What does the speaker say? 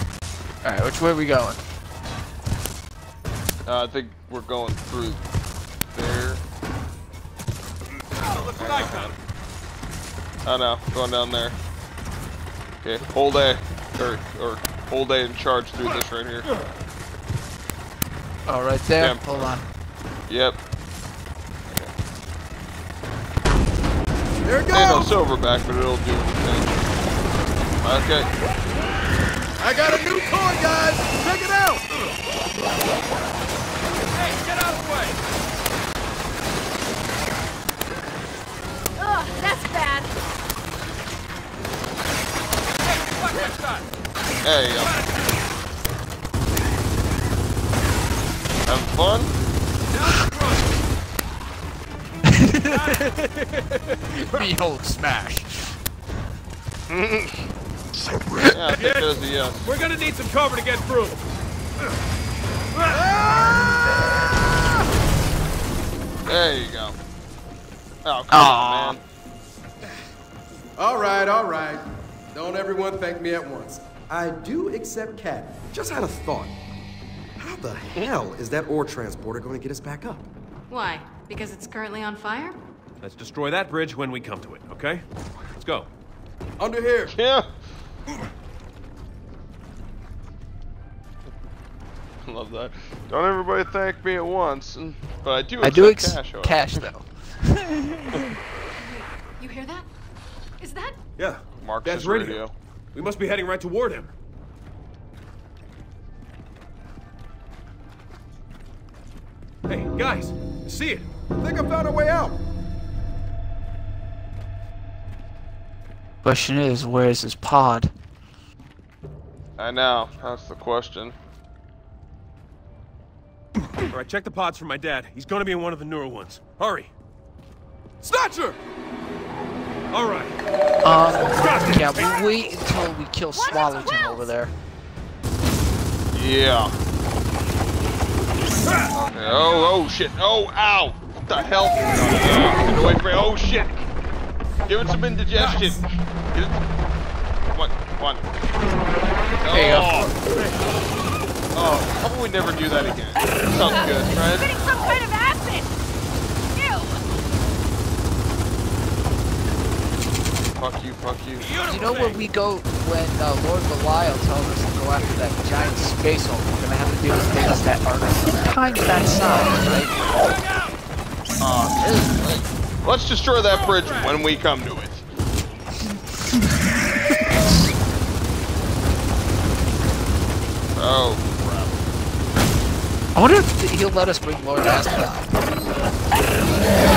which way are we going? Uh, I think we're going through there. Oh, Look what I found. Oh no, going down there. Okay, hold A, or or hold A and charge through this right here. Oh, right there. Damn. Hold on. Yep. There it Ain't no goes. silverback, but it'll do anything. Okay. I got a new toy, guys. Check it out. Hey, get out of the way. Ugh, that's bad. Hey, watch that shot. There you um, go. Having fun? Behold, smash. Yeah, I think that is a yes. We're gonna need some cover to get through. There you go. Oh, come Aw. on, man. All right, all right. Don't everyone thank me at once. I do accept Cat. Just had a thought. How the hell is that ore transporter going to get us back up? Why? Because it's currently on fire? Let's destroy that bridge when we come to it, okay? Let's go. Under here. Yeah. I love that. Don't everybody thank me at once, and- but I do I do accept ex- cash. cash, though. You hear that? Is that? Yeah. Marcus That's radio. radio. We must be heading right toward him. Hey, guys, I see it. I think I found a way out. Question is, where's his pod? I know. That's the question. All right, check the pods for my dad. He's gonna be in one of the newer ones. Hurry. Snatcher! All right. Um, Got this. yeah, we'll wait until we kill Swallowton over there. Yeah. Okay, Oh, oh shit. Oh, ow. What the hell? Get away from me. Oh shit. Give it some indigestion. Get it. Come on, come. There you go. Oh. Oh, how about we never do that again? Sounds good, right? Spitting some kind of acid. Ew. Fuck you, fuck you. You know when we go, when uh, Lord Belial tells us to go after that giant space hole, we're gonna have to deal with things that are two times that size, right? Uh, let's destroy that bridge when we come to it. Oh, crap. I wonder if he'll let us bring Lord Aspen.